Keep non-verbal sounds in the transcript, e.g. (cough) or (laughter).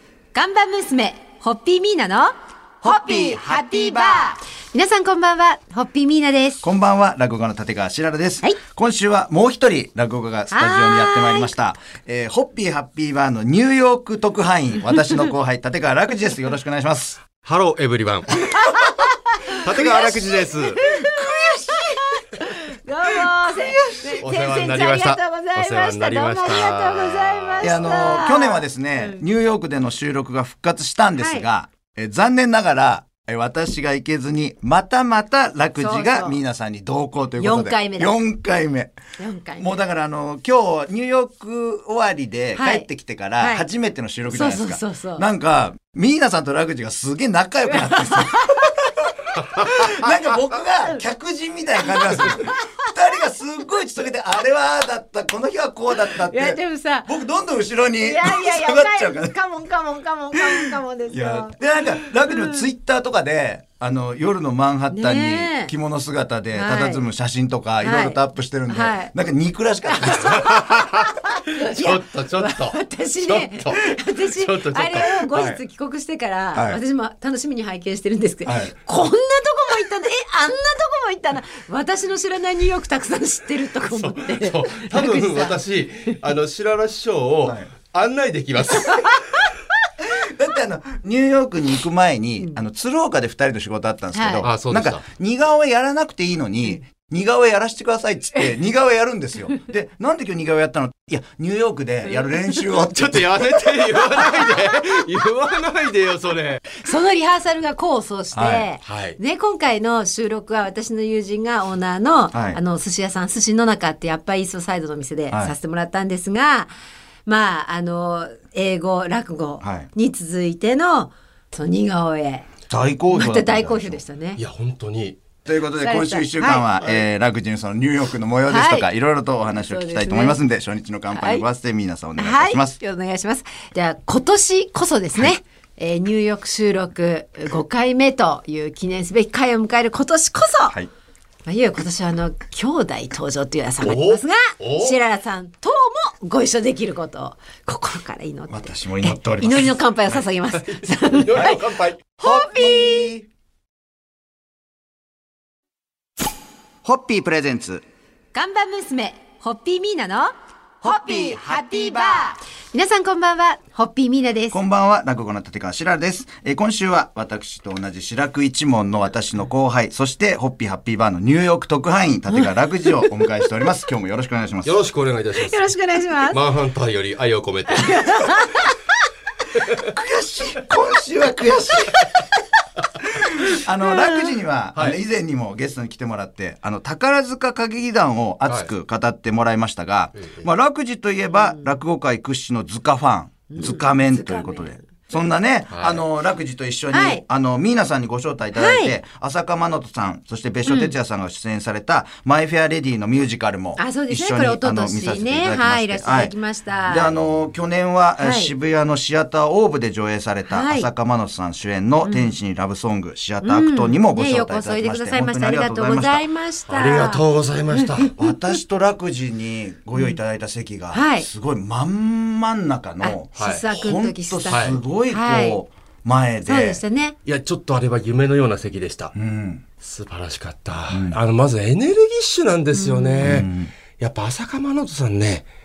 ガンバ娘、ホッピーミーナの、ホッピーハッピーバー皆さんこんばんは、ホッピーミーナです。こんばんは、落語家の立川しららです。はい今週はもう一人、落語家がスタジオにやってまいりました。えー、ホッピーハッピーバーのニューヨーク特派 (laughs) 員、私の後輩、立川楽寺です。よろしくお願いします。ハローエブリワン。 (laughs) 立川楽寺です。どうも、せお世話になりました先生ありがとうございました。お世話になりましたどうもありがとうございました。いや、あの、去年はですね、ニューヨークでの収録が復活したんですが、えー残念ながら、えー私が行けずに、またまた楽寺そうそがうミーナさんに同行ということで。四回目だ4回目。 4回目もうだからあの今日ニューヨーク終わりではい帰ってきてかはらい初めての収録じゃないですか。そうそうそうそうなんかミーナさんとラグジがすげえ仲良くなって (laughs) さなんか僕が客人みたいな感じなんですよ。二人がすっごい打ち解けてあれはああだったこの日はこうだったっいや、でてもさ、僕どんどん後ろにいやい (laughs) 下やいや、がっちゃうから。カモンカモンカモンカモンカモンですいやよ。でなんかラグジのツイッターとかで。あの夜のマンハッタンねにえ着物姿ではい佇む写真とかいいろいろとアップしてるんで、はいなんか憎らしかったですちょっとちょっと。私ねちょっと私ちょっとちょっとあれを後は日い帰国してから、はい私も楽しみに拝見してるんですけど、はいこんなとこも行ったんだえあんなとこも行ったな私の知らないニューヨークたくさん知ってるとか思ってそう多びっくり分した私あの白良師匠をはい案内できます。だってあのニューヨークに行く前に、あの鶴岡で2人の仕事あったんですけど、はいあそうなでんしたか似顔絵やらなくていいのに、似顔絵やらせてくださいっつって似顔絵やるんですよ。でなんで今日似顔絵やったのいやニューヨークでやる練習をって (laughs) ちょっとやめて言わないで言わないでよそれ。そのリハーサルが功を奏して、はいはいね、今回の収録は私の友人がオーナーの,、はいあの寿司屋さん寿司の中ってやっぱりイーストサイドのお店ではいさせてもらったんですが、まああの英語落語はいに続いてのその似顔絵大好評だまったたんじゃない大好評でしたねい。や本当にということでされた今週1週間は、えーラグジュンそのニューヨークの模様ですとか、、はいろいろとお話を聞きたいと思いますんで初日の乾杯を合わせて皆さんお願いいたします。はい、お願いします。じゃあ今年こそですね、えーニューヨーク収録5回目という記念すべき回を迎える今年こそ、はいまあ、いよいよ今年はあの兄弟登場という朝がありますがおおシララさんともご一緒できることを心から祈って私も祈っております祈りの乾杯を捧げます。 (laughs) 祈りの乾杯。ホッピーホッピープレゼンツ看板娘、ホッピーミーナの、ホッピーハッピーバー。皆さんこんばんは、ホッピーミーナですこ。んばんは、落語の立川しららです。えー今週は私と同じ白く一門の私の後輩、そしてホッピーハッピーバーのニューヨーク特派員、立川楽寺をお迎えしており (laughs) ます。今日もよろしくお願いしますよ。ろしくお願いいたしますよ。ろしくお願いします。マンハンターより愛を込 (laughs) めて。悔しい今週は悔しいあの楽寺には、あの以前にもゲストに来てもらってあの宝塚歌劇団を熱く語ってもらいましたが、まあ、楽寺といえば、落語界屈指の塚ファン塚面ということで。そんなね、はいあの、楽寺と一緒に、はいあの、ミーナさんにご招待いただいて、は浅香真人さん、そして別所哲也さんが出演された、マイ・フェア・レディのミュージカルも、あ、そうで一すね。緒こに、れあおとの、と見させてしいただきましね、て。はい、いらっしゃいただきましであた。の去年は、えーはい渋谷のシアターオーブで上映されたはい浅香真野さん主演の「天使にラブソング」シアターアクトにもごね、招よ待こいたそだきいでまくして、ださいま本し当にあてありりががととううごござざいいましました。ありがとうございました。た私と楽寺にご用意いただいた席が、はいすごい真ん真ん中あの、試作ほのん時、と試す作。はいごいこう、はい前でそうでしたね。いやちょっとあれは夢のような席でした。うん、素晴らしかった、あのまずエネルギッシュなんですよね、やっぱ浅香真人さんね